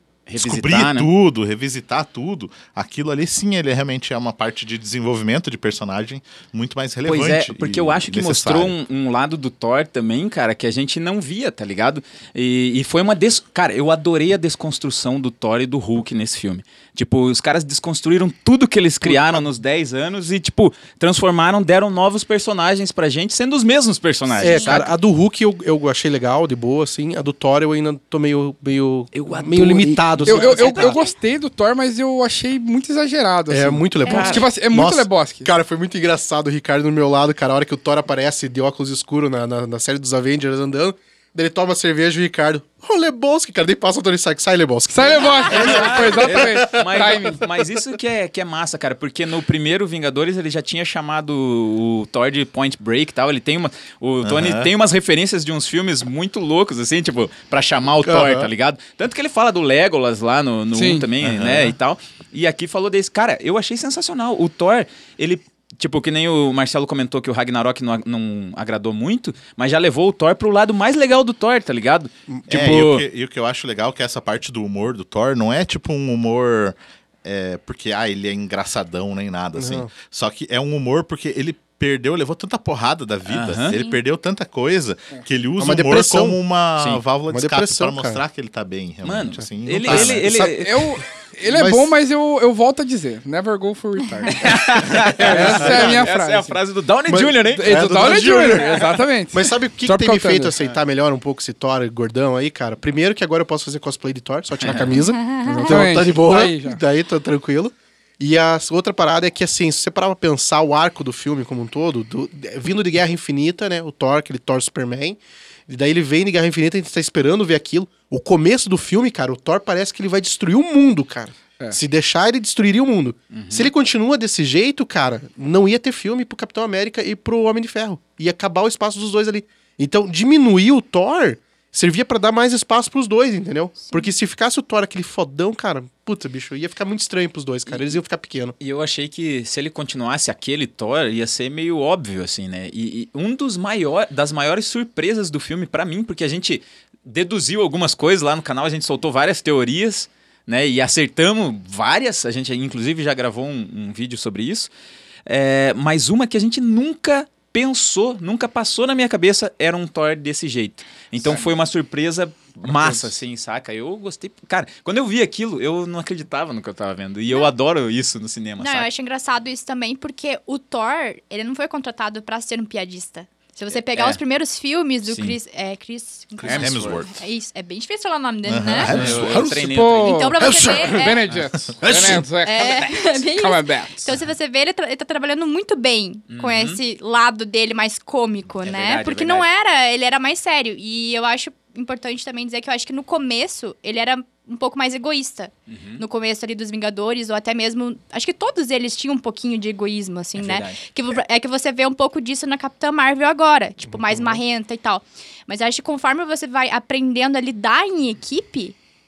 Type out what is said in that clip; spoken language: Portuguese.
descobrir Revisitar, né? tudo, revisitar tudo, aquilo ali sim, ele realmente é uma parte de desenvolvimento de personagem muito mais relevante. Pois é, e porque eu acho que necessário. mostrou um, um lado do Thor também, cara, que a gente não via, tá ligado? E, e foi uma des... Cara, eu adorei a desconstrução do Thor e do Hulk nesse filme. Tipo, os caras desconstruíram tudo que eles criaram nos 10 anos e, tipo, transformaram, deram novos personagens pra gente, sendo os mesmos personagens. É, sabe? cara, a do Hulk eu, eu achei legal, de boa, assim. A do Thor eu ainda tô meio, meio, Eu adorei. meio limitado. Eu, assim, eu, pra eu, aceitar. eu gostei do Thor, mas eu achei muito exagerado. É assim. muito Cara, lebosque. tipo assim, é muito Nossa, lebosque. Cara, foi muito engraçado o Ricardo no meu lado, cara. A hora que o Thor aparece de óculos escuros na, na, na série dos Avengers andando, daí ele toma cerveja e o Ricardo. Ô, Lebowski, cara. Daí passa o Tony Stark. Sai, Lebowski. Sai Lebosque. Foi exatamente. É, Tá, Mas, É Timing. mas isso que é, que é massa, cara, porque no primeiro Vingadores ele já tinha chamado o Thor de Point Break e tal. Ele tem uma. O Tony tem umas referências de uns filmes muito loucos, assim, tipo, pra chamar o Thor, Aham. tá ligado? Tanto que ele fala do Legolas lá no, no Sim. 1 também, né? E tal. E aqui falou desse. Cara, eu achei sensacional. O Thor, ele. Tipo, que nem o Marcelo comentou que o Ragnarok não, não agradou muito, mas já levou o Thor pro lado mais legal do Thor, tá ligado? Tipo, É, e, o que, e o que eu acho legal é que essa parte do humor do Thor não é tipo um humor é, porque ah, ele é engraçadão nem nada assim. Só que é um humor porque ele perdeu, levou tanta porrada da vida, Aham. ele perdeu tanta coisa que ele usa É uma o humor depressão. como uma Sim, válvula uma de escape depressão, para mostrar cara. que ele tá bem, realmente. Mano, assim, não ele, tá, ele, né? ele, Sabe- Eu, ele é Mas- bom, mas eu, eu volto a dizer: never go for retarded. Essa é a minha Essa frase. é a frase do Downey né? Mas- Jr., hein? É, do do Downey Downey Jr., exatamente. Mas sabe o que, que Tropical tem me feito Thunder. aceitar melhor um pouco esse Thor gordão aí, cara? Primeiro que agora eu posso fazer cosplay de Thor, só tirar a camisa. então tá Exatamente. de boa. Aí já. daí tô tranquilo. E a outra parada é que, assim, se você parar pra pensar o arco do filme como um todo, do- de- vindo de Guerra Infinita, né? O Thor, aquele Thor Superman. E daí ele vem de Guerra Infinita, a gente tá esperando ver aquilo. O começo do filme, cara, o Thor parece que ele vai destruir o mundo, cara. É. Se deixar, ele destruiria o mundo. Se ele continua desse jeito, cara, não ia ter filme pro Capitão América e pro Homem de Ferro. Ia acabar o espaço dos dois ali. Então, diminuir o Thor servia pra dar mais espaço pros dois, entendeu? Porque se ficasse o Thor aquele fodão, cara, puta, bicho, ia ficar muito estranho pros dois, cara. Eles iam ficar pequeno. E eu achei que se ele continuasse aquele Thor, ia ser meio óbvio, assim, né? E, e um dos maior, das maiores surpresas do filme pra mim, porque a gente deduziu algumas coisas lá no canal, a gente soltou várias teorias, né? E acertamos várias, a gente inclusive já gravou um, um vídeo sobre isso. É, mas uma que a gente nunca pensou, nunca passou na minha cabeça, era um Thor desse jeito. Então foi uma surpresa massa, assim, saca? Eu gostei. Cara, quando eu vi aquilo, eu não acreditava no que eu tava vendo. E eu adoro isso no cinema, Não, eu saca? acho engraçado isso também, porque o Thor, ele não foi contratado pra ser um piadista. Se você pegar É. os primeiros filmes do Sim. Chris, é, Chris... Chris Hemsworth. É isso, é bem difícil falar o nome dele, Aham, né? Hemsworth. Eu- eu Claro, treinei, eu treinei. Tipo, Então, pra você ver, é- Benedict. Benedict, É, é bem isso. Cumberbatch. Então, se você vê, ele, tra- ele tá trabalhando muito bem com esse lado dele mais cômico, Uhum. É né? verdade, é Porque não era, ele era mais sério. E eu acho importante também dizer que eu acho que no começo ele era um pouco mais egoísta. Uhum. No começo ali dos Vingadores, ou até mesmo. Acho que todos eles tinham um pouquinho de egoísmo, assim, É né? verdade. Que, vo- é que você vê um pouco disso na Capitã Marvel agora, tipo, Uhum. mais marrenta e tal. Mas eu acho que conforme você vai aprendendo a lidar em equipe,